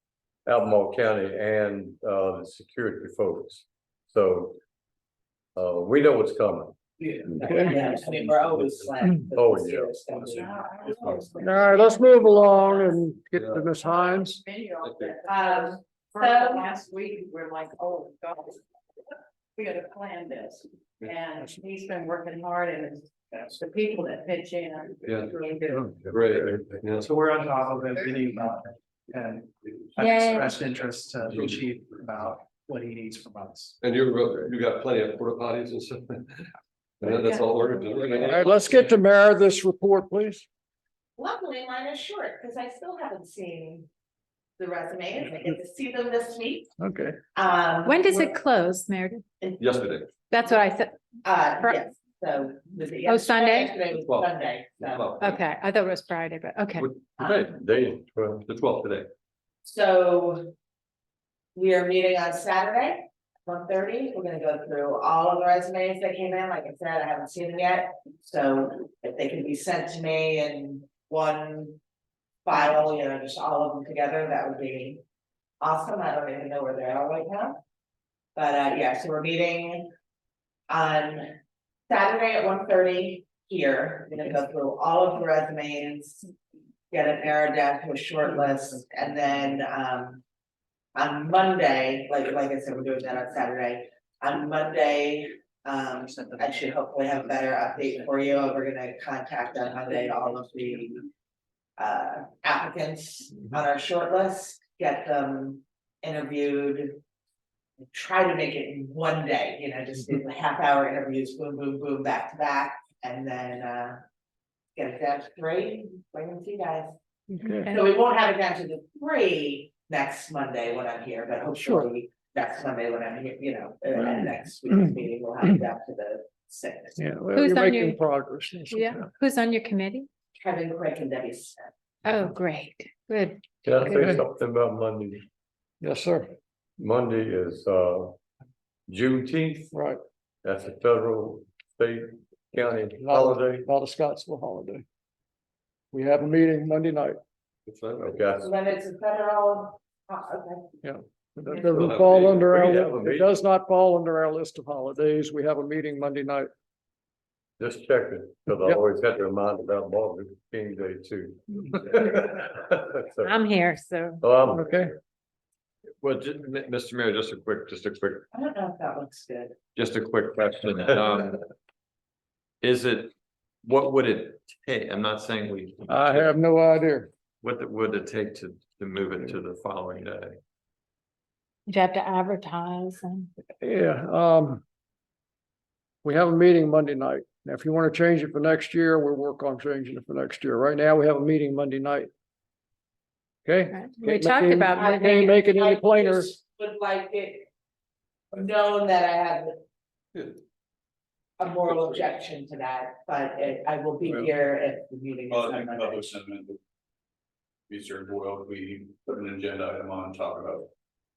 Albemarle County and uh the security folks. So uh we know what's coming. Yeah, I mean, we're always slack. Oh, yeah. All right, let's move along and get to Ms. Hines. Video of that. Um, For So- last week, we're like, oh, God. We gotta plan this, and he's been working hard and it's the people that pitch in. are Yeah. really good. Great. Yeah. So we're on top of it, meeting about it, and I Yay. expressed interest to the chief about what he needs from us. And you're, you got plenty of porta potties and stuff. And then that's all ordered. All right, let's get to Mayor this report, please. Luckily, mine is short, because I still haven't seen the resumes, I get to see them this week. Okay. Um. When does it close, Meredith? Yesterday. That's what I said. Uh, Fri- yes, so. was it Oh, yesterday? Sunday? Yesterday was Twelve. Sunday, so. um, Well, Okay, I thought it was Friday, but okay. Today, Day twelve. the twelfth today. So. We are meeting on Saturday, one thirty, we're gonna go through all of the resumes that came in, like I said, I haven't seen them yet. So if they can be sent to me in one file, you know, just all of them together, that would be awesome, I don't even know where they are right now. But uh, yeah, so we're meeting on Saturday at one thirty here, we're gonna go through all of the resumes. Get it narrowed down to a short list, and then um. On Monday, like like I said, we're doing that on Saturday, on Monday, um, I should hopefully have a better update for you, we're gonna contact on Monday all of the. Uh, applicants on our short list, get them interviewed. Try to make it in one day, you know, just do the half hour interviews, boom, boom, boom, back to back, and then uh. Get it down to three, wait and see guys, Okay. so we won't have it down to the three next Monday when I'm here, but hopefully. Next Monday when I'm here, you know, uh, Right. at next week's meeting, we'll have it down to the six. Yeah, well, Who's you're on making your- progress. That's Yeah, okay. who's on your committee? Kevin Quick and Debbie Smith. Oh, great, good. Can I say Okay. something about Monday? Yes, sir. Monday is uh Juneteenth. Right. That's a federal, state, county Not- holiday. Not a Scottsville holiday. We have a meeting Monday night. It's fine. Okay, So Then it's a federal, oh, okay. That We'll have doesn't a fall meeting. under We can have a our, it meeting. does not fall under our list of holidays. We have a meeting Monday night. just checking, because I Yep. always had to remind about Martin Luther King Day too. So, I'm here, so. um, Okay, Well, ju- M- Mr. Mayor, just a quick, just a quick, I don't know if that looks good. just a quick question. Um, Is it, what would it take? I'm not saying we. I have no idea. What it- would it take to, to move it to the following day? You have to advertise and. Yeah, um. We have a meeting Monday night. Now, if you want to change it for next year, we'll work on changing it for next year. Right now, we have a meeting Monday night. Okay? Right. We Can't talked make it- about I Can't moving. make it I any just plainer. Would like it known that I have Yeah. a moral objection to that, but it- I will be here if the meeting is Well, on I think Monday. public sentiment. would Be served well, if we put an agenda item on, and talk about.